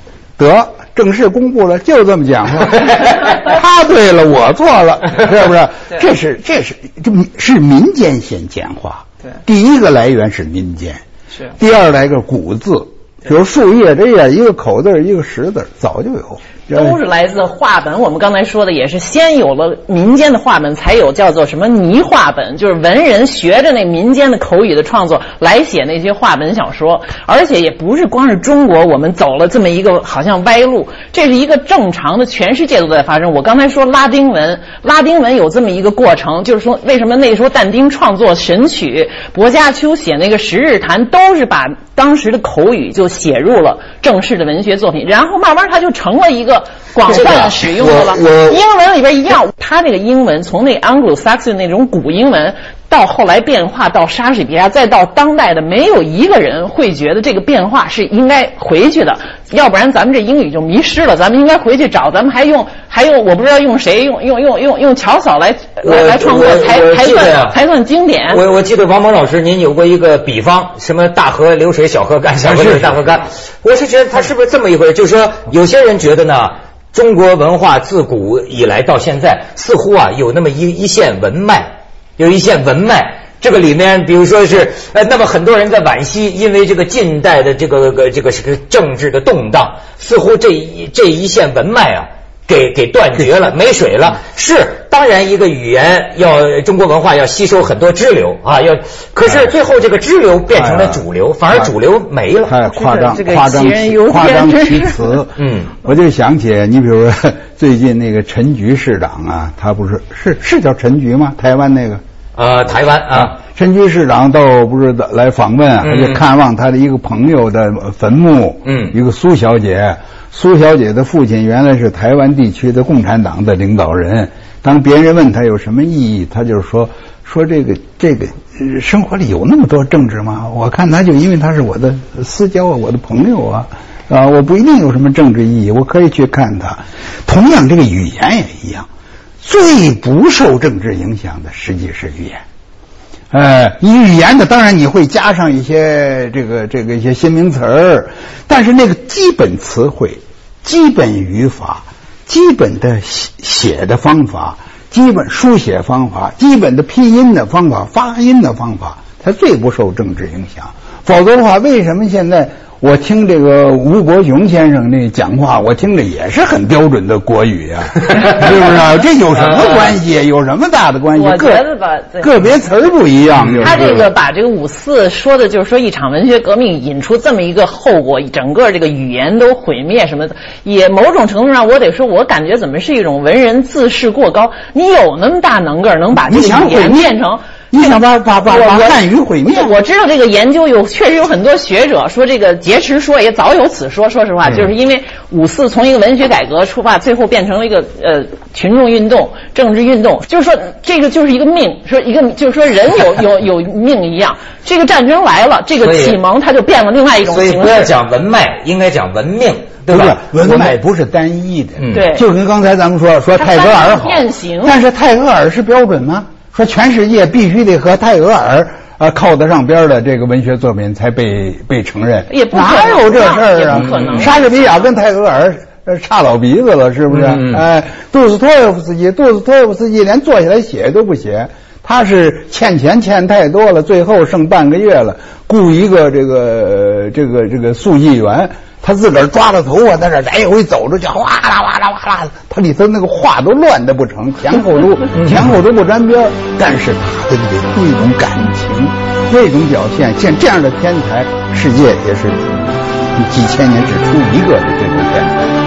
得。正式公布了，就这么讲话。他对了，我错了，是不是？这是这是这是民间先讲话。对，第一个来源是民间。是。第二来个古字，比如树叶这样一个口字一个实字，早就有。都是来自话本，我们刚才说的也是先有了民间的话本，才有叫做什么泥话本，就是文人学着那民间的口语的创作来写那些话本小说，而且也不是光是中国，我们走了这么一个好像歪路，这是一个正常的，全世界都在发生。我刚才说拉丁文，拉丁文有这么一个过程，就是说为什么那时候但丁创作《神曲》，薄伽丘写那个《十日谈》，都是把当时的口语就写入了正式的文学作品，然后慢慢它就成了一个。广泛使用的了，英文里边一样，它那个英文从那 Anglo-Saxon 那种古英文，到后来变化到莎士比亚，再到当代的，没有一个人会觉得这个变化是应该回去的，要不然咱们这英语就迷失了。咱们应该回去找，咱们还用还用我不知道用谁用用用用用乔嫂来来来创作才才算才算经典。我我记得王蒙老师您有过一个比方，什么大河流水小河干，小河流水大河干。我是觉得他是不是这么一回事？就是说有些人觉得呢。中国文化自古以来到现在，似乎啊有那么一一线文脉，有一线文脉。这个里面，比如说是呃，那么很多人在惋惜，因为这个近代的这个个这个这个政治的动荡，似乎这一这一线文脉啊。给给断绝了，没水了。是，当然一个语言要中国文化要吸收很多支流啊，要。可是最后这个支流变成了主流，反而主流没了。太夸张，夸张，夸张其词。嗯，我就想起你，比如说 最近那个陈菊市长啊，他不是是是叫陈菊吗？台湾那个。呃，台湾啊，陈区市长到不是来访问，还去看望他的一个朋友的坟墓。嗯，一个苏小姐。苏小姐的父亲原来是台湾地区的共产党的领导人，当别人问他有什么意义，他就是说说这个这个生活里有那么多政治吗？我看他就因为他是我的私交啊，我的朋友啊。啊，我不一定有什么政治意义，我可以去看他。同样，这个语言也一样，最不受政治影响的实际是语言。呃，语言的，当然你会加上一些这个这个一些新名词儿，但是那个基本词汇、基本语法、基本的写写的方法、基本书写方法、基本的拼音的方法、发音的方法，它最不受政治影响。否则的话，为什么现在？我听这个吴伯雄先生那讲话，我听着也是很标准的国语啊，是不是？这有什么关系？有什么大的关系？我觉得吧，个别词儿不一样。他这个把这个五四说的，就是说一场文学革命引出这么一个后果，整个这个语言都毁灭什么的，也某种程度上，我得说，我感觉怎么是一种文人自视过高？你有那么大能个儿，能把这个语言变成？你想把把把把汉语毁灭？我知道这个研究有，确实有很多学者说这个劫持说也早有此说。说实话，就是因为五四从一个文学改革出发，最后变成了一个呃群众运动、政治运动。就是说这个就是一个命，说一个就是说人有有有命一样。这个战争来了，这个启蒙它就变了另外一种形式。所以不要讲文脉，应该讲文命，对吧？文脉不是单一的，对，就跟刚才咱们说说泰戈尔好，但是泰戈尔是标准吗？说全世界必须得和泰戈尔啊靠得上边的这个文学作品才被被承认，也不哪有这事儿啊？莎士比亚跟泰戈尔差老鼻子了，是不是？哎，杜斯托耶夫斯基，杜斯托耶夫斯基连坐下来写都不写，他是欠钱欠太多了，最后剩半个月了，雇一个这个这个这个速记员。他自个儿抓着头发在这来回走着去，哗啦哗啦哗啦，他里头那个话都乱的不成，前后都前后都不沾边但是他的那个那种感情，那种表现，像这样的天才，世界也是几千年只出一个的这种天才。